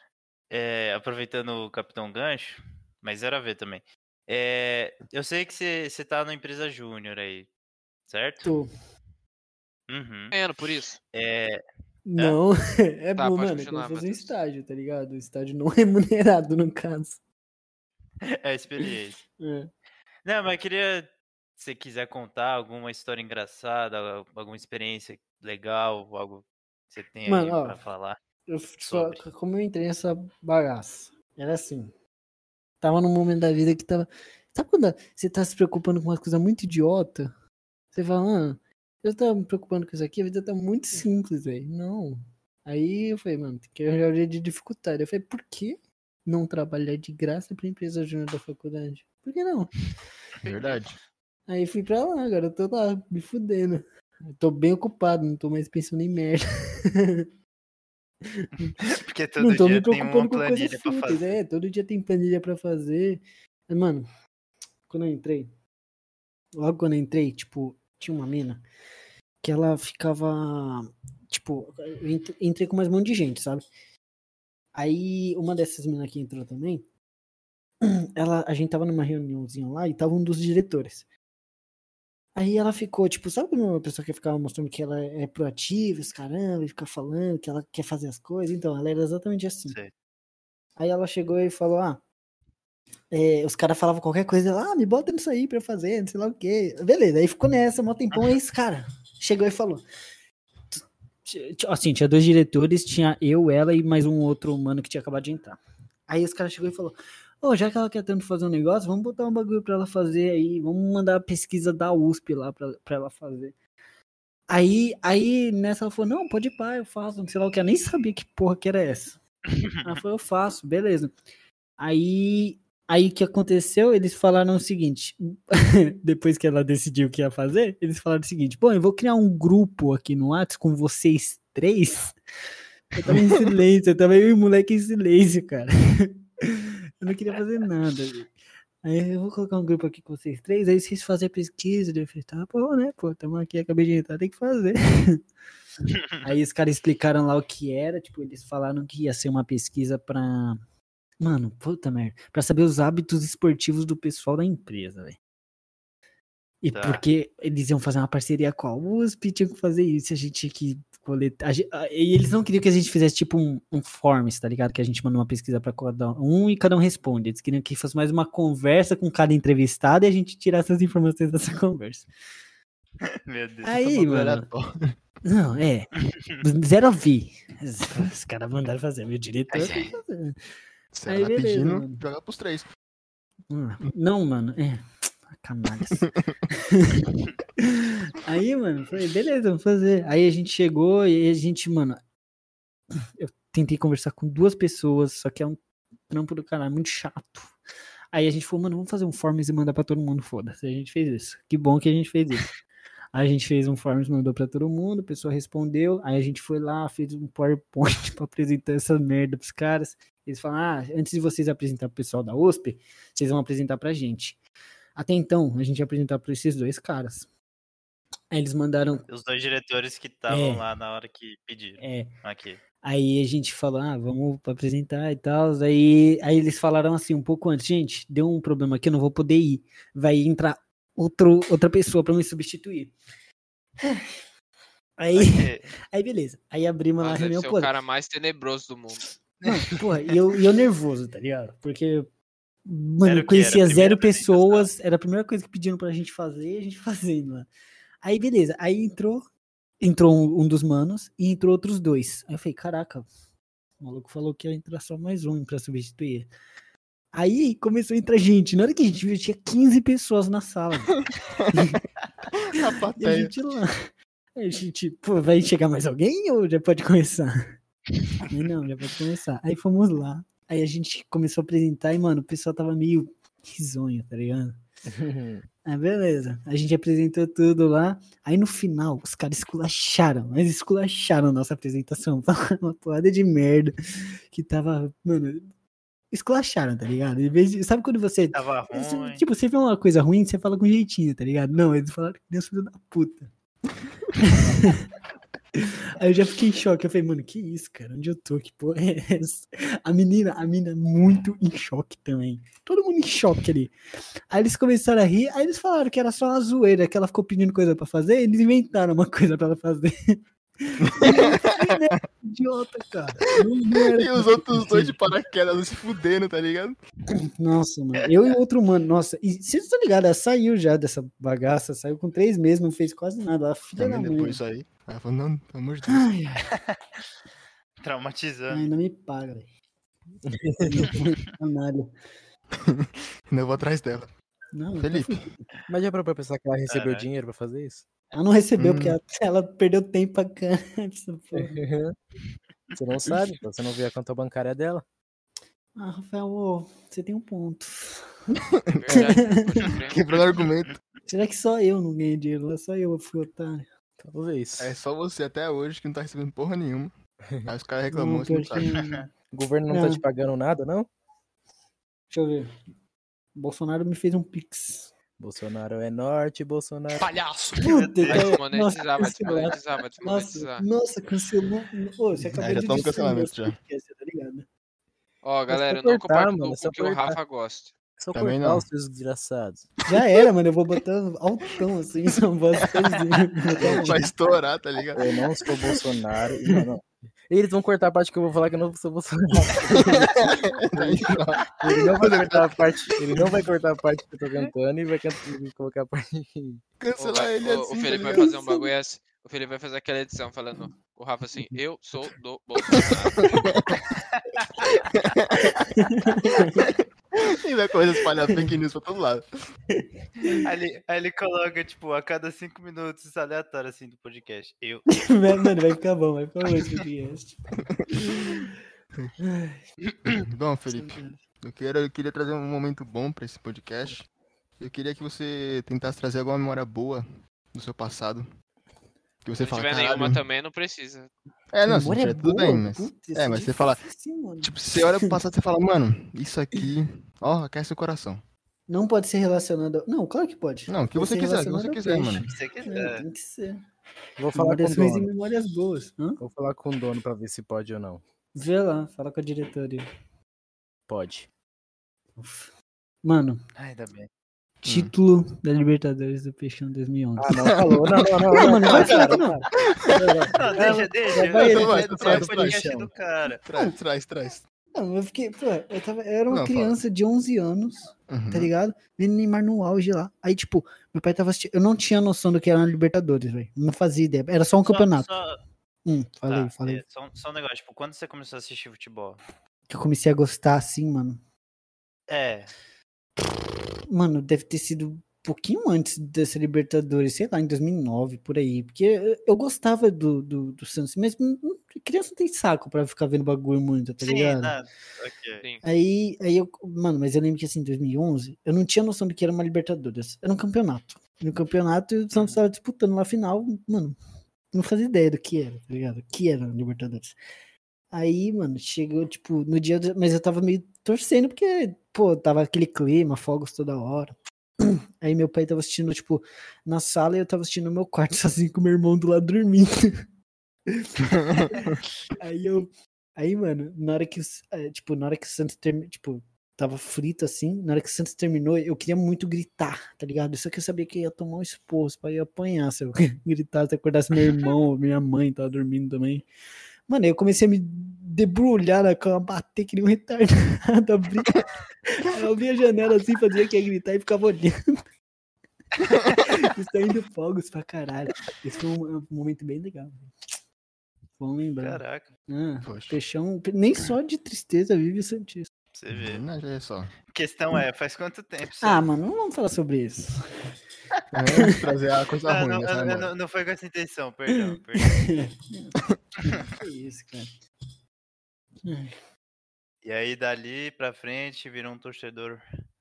É, aproveitando o Capitão Gancho, mas era a ver também. É, eu sei que você tá na empresa júnior aí, certo? É. Tô. Uhum. Ganhando por isso. É, Não, é Tá, bom, pode mano. É como continuar, se fosse um Matheus. estágio, tá ligado? Um estágio não remunerado, no caso. é a experiência. É. Não, mas eu queria, se você quiser contar alguma história engraçada, al- alguma experiência legal, algo que você tem aí Mano, ó, pra falar. Eu, f- tipo, Sobre. co- como eu entrei nessa bagaça? Era assim. Tava num momento da vida que tava. Sabe quando você tá se preocupando com uma coisa muito idiota? Você fala, ah, eu tava me preocupando com isso aqui, a vida tá muito simples, velho. Não. Aí eu falei, mano, tem que arranjar um jeito de dificultar. Eu falei, por que não trabalhar de graça pra empresa júnior da faculdade? Por que não? É Verdade. Aí fui pra lá, agora eu tô lá, me fudendo. Eu tô bem ocupado, não tô mais pensando em merda. Porque todo Não tô me dia tem preocupando uma com coisas planilha pra fúteis, fazer. é, todo dia tem planilha pra fazer. Mas, Mano, quando eu entrei, logo quando eu entrei, tipo, tinha uma mina que ela ficava, tipo, eu ent- entrei com mais um monte de gente, sabe? Aí uma dessas minas que entrou também, ela, a gente tava numa reuniãozinha lá e tava um dos diretores. Aí ela ficou, tipo, sabe quando uma pessoa que ficava mostrando que ela é proativa, os caramba, e fica falando que ela quer fazer as coisas? Então, ela era exatamente assim. Sei. Aí ela chegou e falou, ah, é, os caras falavam qualquer coisa, ela, ah, me bota nisso aí pra eu fazer, não sei lá o quê. Beleza, aí ficou nessa, mó tempão, aí esse cara chegou e falou. Ti- ti- Assim, tinha dois diretores, tinha eu, ela e mais um outro humano que tinha acabado de entrar. Aí os caras chegou e falou, Ô, já que ela quer tanto fazer um negócio, vamos botar um bagulho pra ela fazer aí, vamos mandar a pesquisa da USP lá pra, pra ela fazer. Aí, aí nessa ela falou, não, pode ir pá, eu faço, não sei lá o que, eu nem sabia que porra que era essa. ela falou, eu faço, beleza. Aí, aí o que aconteceu, eles falaram o seguinte, depois que ela decidiu o que ia fazer, eles falaram o seguinte, bom, eu vou criar um grupo aqui no Whats com vocês três, Eu tava em silêncio, eu tava eu e o moleque em silêncio, cara. Eu não queria fazer nada. velho. Aí eu vou colocar um grupo aqui com vocês três, aí vocês fazem a pesquisa. daí Eu falei, tá bom, né? Pô, tamo aqui, acabei de entrar, tem que fazer. aí os caras explicaram lá o que era, tipo, eles falaram que ia ser uma pesquisa pra. Mano, puta merda. Pra saber os hábitos esportivos do pessoal da empresa, velho. E Tá. porque eles iam fazer uma parceria com a USP, tinha que fazer isso, a gente tinha que coletar. a gen- a- E eles não queriam que a gente fizesse tipo um, um forms, tá ligado? Que a gente manda uma pesquisa pra cada um e cada um responde. Eles queriam que fosse mais uma conversa com cada entrevistado e a gente tirasse as informações dessa conversa. Meu Deus. é. Tá Aí, mano. Não, é. Zero a vi. Os caras mandaram fazer, meu diretor. Ai, tem que fazer. Você Aí, tá beleza, pedindo mano. jogar pros três. Hum, Não, mano, é. Canalhas. aí, mano, falei, beleza, vamos fazer. Aí a gente chegou e a gente, mano. Eu tentei conversar com duas pessoas, só que é um trampo do caralho, muito chato. Aí a gente falou, mano, vamos fazer um forms e mandar pra todo mundo, foda-se. A gente fez isso. Que bom que a gente fez isso. Aí a gente fez um forms, mandou pra todo mundo, a pessoa respondeu. Aí a gente foi lá, fez um PowerPoint pra apresentar essa merda pros caras. Eles falaram, ah, antes de vocês apresentar pro pessoal da USP, vocês vão apresentar pra gente. Até então, a gente ia apresentar pra esses dois caras. Aí eles mandaram. Os dois diretores que estavam É. lá na hora que pediram. É, Aqui. aí a gente falou, ah, vamos apresentar e tal. Aí, aí eles falaram assim, um pouco antes, gente, deu um problema aqui, eu não vou poder ir. Vai entrar outro, outra pessoa pra me substituir. Aí, É, aí beleza. Aí abrimos lá a Nossa, deve reunião. ser pô, o cara mais tenebroso do mundo. Não, porra, e eu, e eu nervoso, tá ligado? Porque, Era mano, o que eu era conhecia a primeira zero apresentação. pessoas, era a primeira coisa que pediram pra gente fazer e a gente fazendo, mano. Aí, beleza, aí entrou, entrou um, um dos manos e entrou outros dois. Aí eu falei, caraca, o maluco falou que ia entrar só mais um pra substituir. Aí começou a entrar gente. Na hora que a gente viu, tinha 15 pessoas na sala. mano. A E a plateia. gente lá. Aí A gente, pô, vai chegar mais alguém ou já pode começar? Aí, não, já pode começar. Aí fomos lá. Aí a gente começou a apresentar e, mano, o pessoal tava meio risonho, tá ligado? Aí beleza. A gente apresentou tudo lá. Aí no final, os caras esculacharam, mas esculacharam a nossa apresentação. Falaram Uma porrada de merda que tava, mano. Esculacharam, tá ligado? Em vez de- sabe quando você Tava isso, ruim. Tipo, você vê uma coisa ruim, você fala com jeitinho, tá ligado? Não, eles falaram que Deus filho da puta. Aí eu já fiquei em choque. Eu falei, mano, que isso, cara? Onde eu tô? Que porra é essa? A menina, a menina muito em choque também. Todo mundo em choque ali. Aí eles começaram a rir, aí eles falaram que era só uma zoeira, que ela ficou pedindo coisa pra fazer, eles inventaram uma coisa pra ela fazer. é um né? Idiota, cara. Não- não era E os outros dois tipo, de paraquedas se fudendo, tá ligado? nossa, mano. Eu e outro mano, nossa. E vocês estão ligados, ela saiu já dessa bagaça, saiu com três meses, não fez quase nada. Ela é filha da Também mãe. depois disso aí. Aí ela falou, não, pelo amor de Deus. Ai, ai, Traumatizando. ai, não me paga, velho. Canalha. Não, eu vou atrás dela. Hum. Não, Felipe, Mas já parou pra pensar que ela recebeu Caraca. dinheiro pra fazer isso? ela não recebeu, porque Hum. ela, ela perdeu tempo pra cá. Essa porra. Uhum. você não sabe, pô, você não vê a conta bancária dela. Ah, Rafael, ô, você tem um ponto. É verdade, pode crer. quebrando argumento. Será que só eu não ganhei dinheiro? lá? Só eu fui otário. Talvez. É só você até hoje que não tá recebendo porra nenhuma. Aí os caras reclamam, Não, você é não pior sabe. que não. O governo não, tá Não. te pagando nada, não? Deixa eu ver. Bolsonaro me fez um pix. Bolsonaro é norte, Bolsonaro. Palhaço! Puta, Vai então- desmonetizar, vai nossa, cancelado. desmonetizar, vai Nossa, desmonetizar. nossa, cancelou. Ô, você acabou de já tá no destruir cancelamento nosso já. podcast, tá ligado? Ó, galera, pra não cortar, compartilhou mano, é o só que o cortar. Rafa gosta. é Só Também cortar não. os seus desgraçados. Já era, mano. Eu vou botar altão assim, são vocês. Vai estourar, tá ligado? Eu não sou Bolsonaro. Não, não. Eles vão cortar a parte que eu vou falar que eu não sou Bolsonaro. Aí, ó, Ele não vai cortar a parte, ele não vai cortar a parte que eu tô cantando e vai cantar- vai colocar a parte que- Ô, Cancelar vai- ele é ô, assim, o Felipe tá vai ligado? fazer um bagulho assim. O Felipe vai fazer aquela edição falando. O Rafa assim, eu sou do Bolsonaro. E vai coisa espalhar fake news pra todo lado. Aí ele, aí ele coloca, tipo, a cada cinco minutos isso é aleatório, assim, do podcast. Eu. Mano, vai ficar bom, vai ficar bom esse podcast. Bom, Felipe, eu, quero, eu queria trazer um momento bom pra esse podcast. Eu queria que você tentasse trazer alguma memória boa do seu passado. Que você Se fala, tiver nenhuma "Caralho". também, não precisa. É, não, se Memória tiver é tudo boa, bem, mas. putz, isso é, mas você fala, difícil, mano. Tipo, você olha pro passado e você fala, mano, isso aqui, ó, aquece o coração. Não pode ser relacionado. ao- Não, claro que pode. Não, o que Pode você ser quiser, o que você relacionado ao quiser, peixe. mano. Se você É, quiser. tem que ser. Vou falar com Memórias o ruins e dono. memórias boas. Hã? Vou falar com o dono pra ver se pode ou não. Vê lá, fala com a diretoria. Pode. Hum. Mano, Ah, Ai, ainda bem. título da Libertadores do Peixão 2011. Ah, não, falou. Não, não, não. não, mano, vai falar que não. Não, deixa, deixa. vai tá ele, vai, é tu traz, o tu podcast traz. do cara. Traz, traz, traz. Não, eu fiquei, pô, eu, tava- eu era uma Não, fala. criança de 11 anos, Uhum. tá ligado? Vendo Neymar no auge lá. Aí, tipo, meu pai tava assistindo. Eu não tinha noção do que era na Libertadores, velho. Não fazia ideia. Era só um Só- campeonato. Só, Hum, falei, tá, falei. é, só, um- só um negócio, tipo, quando você começou a assistir futebol? Que eu comecei a gostar assim, mano. É, Mano, deve ter sido um pouquinho antes dessa Libertadores, sei lá, em 2009, por aí. Porque eu- eu gostava do, do, do Santos, mas hum, hum, criança não tem saco pra ficar vendo bagulho muito, tá sim, né? ligado? nada. Ok. Sim. Aí, aí eu, mano, mas eu lembro que assim, em 2011, eu não tinha noção do que era uma Libertadores. Era um campeonato. No campeonato, o Santos estava disputando lá a final, mano, não fazia ideia do que era, tá ligado? O que era a Libertadores. Aí, mano, chegou, tipo, no dia. do- Mas eu tava meio torcendo, porque, pô, tava aquele clima, fogos toda hora. Aí meu pai tava assistindo, tipo, na sala e eu tava assistindo no meu quarto sozinho com meu irmão do lado dormindo. Aí eu. Aí, mano, na hora que. os- eh, Tipo, na hora que o Santos terminou. Tipo, tava frito assim. Na hora que o Santos terminou, eu queria muito gritar, tá ligado? Só que eu sabia que eu ia tomar um expulso pra ir apanhar se eu gritasse, se acordasse meu irmão, ou minha mãe tava dormindo também. Mano, aí eu comecei a me debrulhar na cama, bater que nem um retardado. Abri, eu abri a janela assim, fazia que ia gritar e ficava olhando. Está indo fogos pra caralho. Esse foi um, um momento bem legal. Vamos lembrar. Caraca, Ah, Poxa. Peixão, nem só de tristeza vive o Santista. você vê. Não, já é só. A questão é, faz quanto tempo você... Uhum. Ah, mano, não vamos falar sobre isso. Vamos trazer a coisa tá Ah, ruim. né, não, essa eu- eu memória. não, não foi com essa intenção, perdão, perdão. Que isso, cara. E aí, dali pra frente, virou um torcedor